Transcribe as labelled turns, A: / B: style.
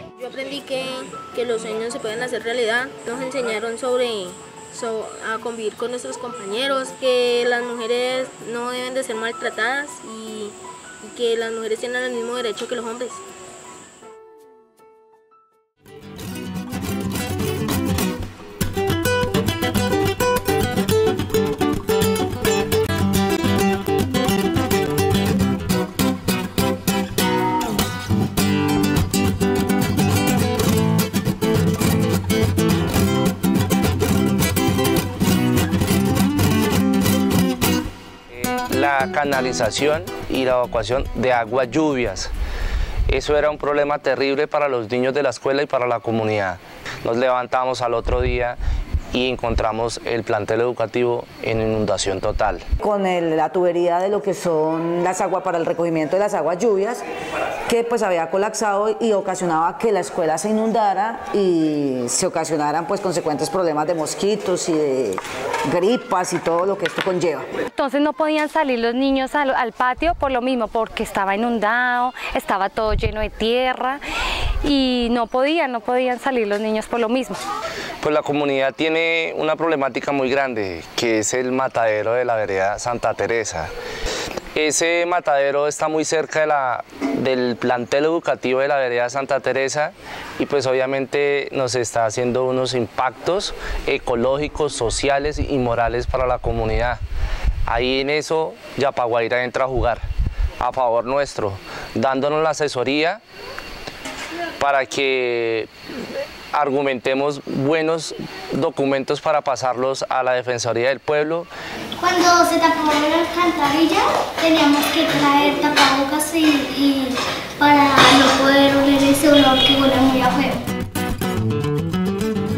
A: Yo aprendí que, que los sueños se pueden hacer realidad. Nos enseñaron sobre, sobre a convivir con nuestros compañeros, que las mujeres no deben de ser maltratadas y, y que las mujeres tienen el mismo derecho que los hombres.
B: Canalización y la evacuación de aguas lluvias. Eso era un problema terrible para los niños de la escuela y para la comunidad. Nos levantamos al otro día y encontramos el plantel educativo en inundación total.
C: Con la tubería de lo que son las aguas para el recogimiento de las aguas lluvias, que pues había colapsado y ocasionaba que la escuela se inundara y se ocasionaran pues consecuentes problemas de mosquitos y de gripas y todo lo que esto conlleva.
D: Entonces no podían salir los niños al, al patio por lo mismo, porque estaba inundado, estaba todo lleno de tierra y no podían, no podían salir los niños por lo mismo.
B: Pues la comunidad tiene una problemática muy grande, que es el matadero de la vereda Santa Teresa. Ese matadero está muy cerca de la, del plantel educativo de la vereda Santa Teresa y pues obviamente nos está haciendo unos impactos ecológicos, sociales y morales para la comunidad. Ahí en eso Yapaguaira entra a jugar a favor nuestro, dándonos la asesoría para que argumentemos buenos documentos para pasarlos a la Defensoría del Pueblo.
E: Cuando se tapaba la alcantarilla teníamos que traer tapabocas y, y para no poder oler ese olor que huele muy a feo.